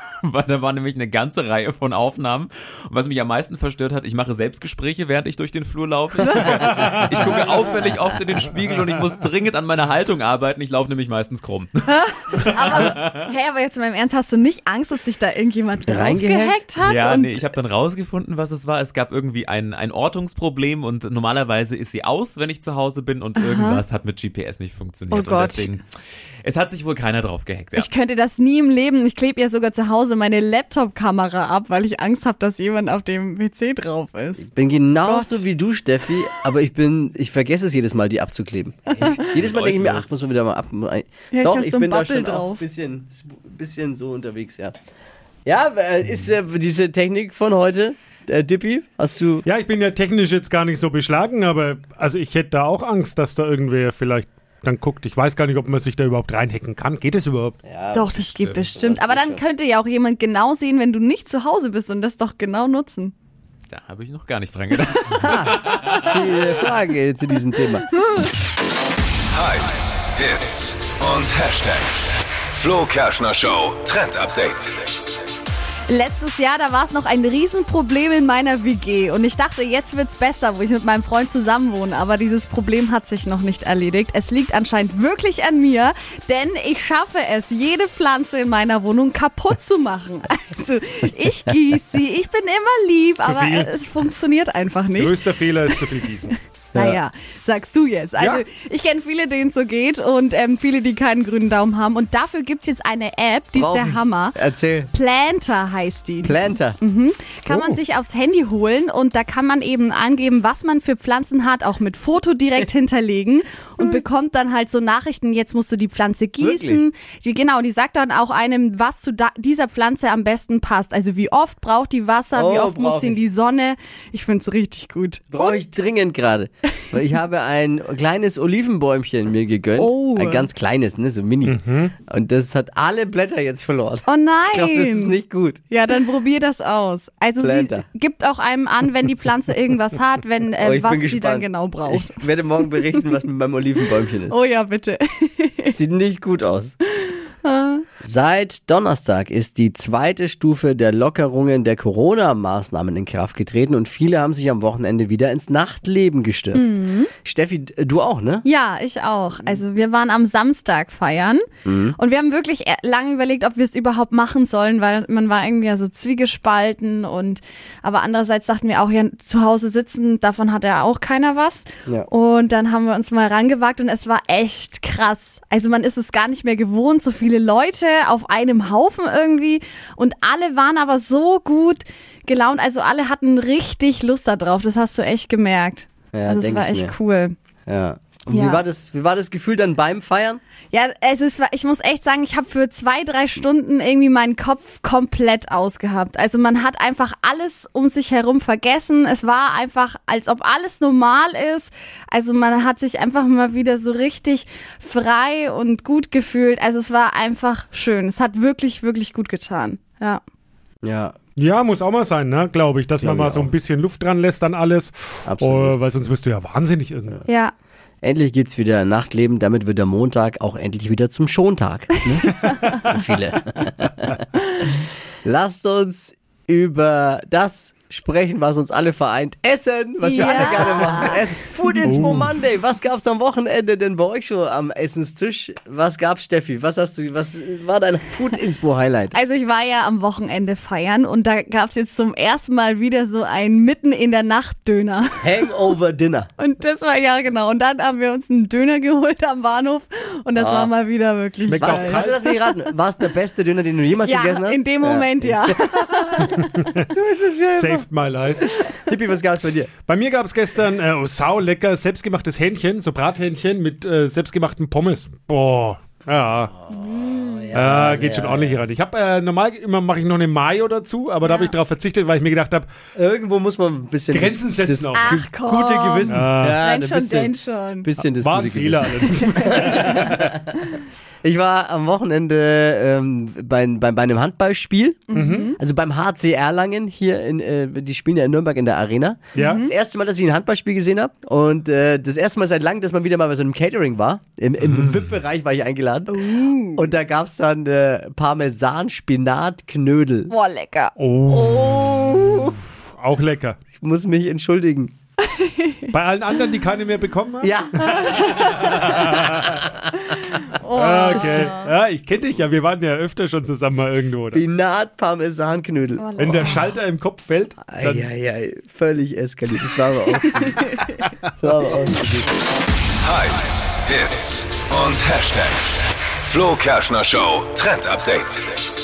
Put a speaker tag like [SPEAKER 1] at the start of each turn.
[SPEAKER 1] weil da war nämlich eine ganze Reihe von Aufnahmen. Und was mich am meisten verstört hat, ich mache Selbstgespräche, während ich durch den Flur laufe. Ich gucke, ich gucke auffällig oft in den Spiegel und ich muss dringend an meiner Haltung arbeiten. Ich laufe nämlich meistens krumm.
[SPEAKER 2] Aber, hey, aber jetzt in meinem Ernst, hast du nicht Angst, dass sich da irgendjemand
[SPEAKER 3] Reingehackt?
[SPEAKER 2] draufgehackt hat?
[SPEAKER 1] Ja,
[SPEAKER 2] und
[SPEAKER 1] nee, ich habe dann rausgefunden, was es war. Es gab irgendwie ein, ein Ortungsproblem und normalerweise ist sie aus, wenn ich zu Hause bin und irgendwas hat mit GPS nicht funktioniert.
[SPEAKER 2] Oh Gott.
[SPEAKER 1] Und deswegen, es hat sich wohl keiner drauf gehackt. Ja.
[SPEAKER 2] Ich könnte das nie im Leben. Ich klebe ja sogar zu Hause meine Laptop-Kamera ab, weil ich Angst habe, dass jemand auf dem PC drauf ist.
[SPEAKER 3] Ich bin genauso
[SPEAKER 2] Gott.
[SPEAKER 3] wie du, Steffi, aber ich bin, ich vergesse es jedes Mal, die abzukleben. jedes Mal denke ich mir, ach, muss man wieder mal ab.
[SPEAKER 2] ich
[SPEAKER 3] Doch,
[SPEAKER 2] hab
[SPEAKER 3] ich
[SPEAKER 2] so ein
[SPEAKER 3] bin da schon auch ein
[SPEAKER 2] drauf.
[SPEAKER 3] bisschen, bisschen so unterwegs, ja. Ja, ist äh, diese Technik von heute Äh, Dippi, hast du.
[SPEAKER 4] Ja, ich bin ja technisch jetzt gar nicht so beschlagen, aber also ich hätte da auch Angst, dass da irgendwer vielleicht dann guckt. Ich weiß gar nicht, ob man sich da überhaupt reinhacken kann. Geht es überhaupt?
[SPEAKER 2] Doch, das geht bestimmt. Aber dann könnte ja auch jemand genau sehen, wenn du nicht zu Hause bist und das doch genau nutzen.
[SPEAKER 1] Da habe ich noch gar nicht dran gedacht.
[SPEAKER 3] Viele Frage zu diesem Thema.
[SPEAKER 5] Hypes, Hits und Hashtags. Flo Kerschner Show Trend Update.
[SPEAKER 2] Letztes Jahr, da war es noch ein Riesenproblem in meiner WG und ich dachte, jetzt wird's besser, wo ich mit meinem Freund zusammenwohne, aber dieses Problem hat sich noch nicht erledigt. Es liegt anscheinend wirklich an mir, denn ich schaffe es, jede Pflanze in meiner Wohnung kaputt zu machen. Also, ich gieße sie, ich bin immer lieb, aber
[SPEAKER 4] viel.
[SPEAKER 2] es funktioniert einfach nicht.
[SPEAKER 4] Größter Fehler ist zu viel gießen.
[SPEAKER 2] Naja, sagst du jetzt. Also
[SPEAKER 4] Ja.
[SPEAKER 2] ich kenne viele, denen es so geht und ähm, viele, die keinen grünen Daumen haben. Und dafür gibt's jetzt eine App, die ist
[SPEAKER 3] Brauch
[SPEAKER 2] der
[SPEAKER 3] ich.
[SPEAKER 2] Hammer.
[SPEAKER 3] Erzähl.
[SPEAKER 2] Planter heißt die.
[SPEAKER 3] Planter.
[SPEAKER 2] Kann man sich aufs Handy holen und da kann man eben angeben, was man für Pflanzen hat, auch mit Foto direkt hinterlegen und bekommt dann halt so Nachrichten, jetzt musst du die Pflanze gießen. Die, genau, die sagt dann auch einem, was zu da, dieser Pflanze am besten passt. Also wie oft braucht die Wasser, wie
[SPEAKER 3] Oh,
[SPEAKER 2] oft muss sie in die Sonne. Ich find's richtig gut.
[SPEAKER 3] Brauche ich dringend gerade. Weil ich habe ein kleines Olivenbäumchen mir gegönnt.
[SPEAKER 2] Oh.
[SPEAKER 3] Ein ganz kleines, ne, so mini.
[SPEAKER 4] Mhm.
[SPEAKER 3] Und das hat alle Blätter jetzt verloren.
[SPEAKER 2] Oh nein!
[SPEAKER 3] Ich glaube, das ist nicht gut.
[SPEAKER 2] Ja, dann probier das aus. Also sie
[SPEAKER 3] Planter.
[SPEAKER 2] gibt auch einem an, wenn die Pflanze irgendwas hat, wenn
[SPEAKER 3] Oh,
[SPEAKER 2] äh,
[SPEAKER 3] ich
[SPEAKER 2] was sie dann genau braucht.
[SPEAKER 3] Ich werde morgen berichten, was mit meinem Olivenbäumchen ist.
[SPEAKER 2] Oh ja, bitte.
[SPEAKER 3] Sieht nicht gut aus. Seit Donnerstag ist die zweite Stufe der Lockerungen der Corona-Maßnahmen in Kraft getreten und viele haben sich am Wochenende wieder ins Nachtleben gestürzt. Steffi, du auch, ne?
[SPEAKER 2] Ja, ich auch. Also wir waren am Samstag feiern und wir haben wirklich e- lange überlegt, ob wir es überhaupt machen sollen, weil man war irgendwie ja so zwiegespalten und aber andererseits dachten wir auch, ja, zu Hause sitzen, davon hat ja auch keiner was.
[SPEAKER 3] Ja.
[SPEAKER 2] Und dann haben wir uns mal rangewagt und es war echt krass. Also man ist es gar nicht mehr gewohnt, so viele Leute auf einem Haufen irgendwie und alle waren aber so gut gelaunt, also alle hatten richtig Lust darauf, das hast du echt gemerkt.
[SPEAKER 3] Ja,
[SPEAKER 2] also
[SPEAKER 3] denk
[SPEAKER 2] war echt
[SPEAKER 3] mir.
[SPEAKER 2] cool.
[SPEAKER 3] Ja. Und
[SPEAKER 2] Ja.
[SPEAKER 3] Wie, war das, wie war das Gefühl dann beim Feiern?
[SPEAKER 2] Ja, es ist, ich muss echt sagen, ich habe für zwei, drei Stunden irgendwie meinen Kopf komplett ausgehabt. Also man hat einfach alles um sich herum vergessen. Es war einfach, als ob alles normal ist. Also man hat sich einfach mal wieder so richtig frei und gut gefühlt. Also es war einfach schön. Es hat wirklich, wirklich gut getan. Ja.
[SPEAKER 3] Ja,
[SPEAKER 4] Ja, muss auch mal sein, ne? glaube ich, dass
[SPEAKER 3] Glaub
[SPEAKER 4] man mal so ein bisschen Luft dran lässt an alles.
[SPEAKER 3] Absolut.
[SPEAKER 4] Oh, weil sonst wirst du ja wahnsinnig irgendwie.
[SPEAKER 2] Ja.
[SPEAKER 3] Endlich geht's wieder Nachtleben, damit wird der Montag auch endlich wieder zum Schontag. Ne? Für viele. Lasst uns über das sprechen, was uns alle vereint. Essen, was wir
[SPEAKER 2] Ja.
[SPEAKER 3] alle gerne machen. Essen. Food Inspo Monday. Was gab's am Wochenende denn bei euch so am Essenstisch? Was gab's, Steffi? Was hast du, was war dein Food Inspo Highlight?
[SPEAKER 2] Also ich war ja am Wochenende feiern und da gab es jetzt zum ersten Mal wieder so einen mitten in der Nacht Döner.
[SPEAKER 3] Hangover Dinner.
[SPEAKER 2] Und das war ja genau. Und dann haben wir uns einen Döner geholt am Bahnhof und das war mal wieder wirklich
[SPEAKER 4] Schmeckt
[SPEAKER 2] geil.
[SPEAKER 3] warte, lass mich raten. War es der beste Döner, den du jemals
[SPEAKER 2] Ja,
[SPEAKER 3] gegessen hast?
[SPEAKER 2] in dem Moment ja.
[SPEAKER 3] So ist es ja.
[SPEAKER 4] Saved my life.
[SPEAKER 3] Tippi, was gab's bei dir?
[SPEAKER 4] Bei mir gab es gestern äh, oh, sau lecker selbstgemachtes Hähnchen, so Brathähnchen mit äh, selbstgemachten Pommes. Boah, ja. ja, geht schon ordentlich ran. Ich habe äh, normal immer mache ich noch eine Mayo dazu, aber da habe ich darauf verzichtet, weil ich mir gedacht habe,
[SPEAKER 3] Irgendwo muss man ein bisschen
[SPEAKER 4] Grenzen
[SPEAKER 3] das,
[SPEAKER 4] setzen
[SPEAKER 3] das
[SPEAKER 4] auch.
[SPEAKER 2] Ach, komm.
[SPEAKER 3] gute Gewissen. Ja,
[SPEAKER 2] Wenn
[SPEAKER 3] ein
[SPEAKER 2] schon,
[SPEAKER 3] bisschen,
[SPEAKER 2] denn schon.
[SPEAKER 3] bisschen das
[SPEAKER 4] war ein
[SPEAKER 3] gute
[SPEAKER 4] Fehler.
[SPEAKER 3] Ich war am Wochenende ähm, bei, bei, bei einem Handballspiel, also beim HC Erlangen hier, in, äh, die spielen ja in Nürnberg in der Arena.
[SPEAKER 4] Ja.
[SPEAKER 3] Das erste Mal, dass ich ein Handballspiel gesehen habe und äh, das erste Mal seit langem, dass man wieder mal bei so einem Catering war. Im, im VIP-Bereich war ich eingeladen und da gab's dann äh, Parmesan-Spinat-Knödel.
[SPEAKER 2] Boah, lecker.
[SPEAKER 4] Oh, auch lecker.
[SPEAKER 3] Ich muss mich entschuldigen.
[SPEAKER 4] Bei allen anderen, die keine mehr bekommen haben?
[SPEAKER 3] Ja,
[SPEAKER 4] Ah, Okay. Ja, ich kenne dich ja. Wir waren ja öfter schon zusammen mal irgendwo. Oder?
[SPEAKER 3] Spinat-Parmesan-Knödel.
[SPEAKER 4] Wenn der Schalter im Kopf fällt, dann
[SPEAKER 3] Eieiei, völlig eskaliert. Das war aber auch so. Das war aber auch.
[SPEAKER 5] Hypes, Hits und Hashtags. Flo Kerschner Show Trend Update.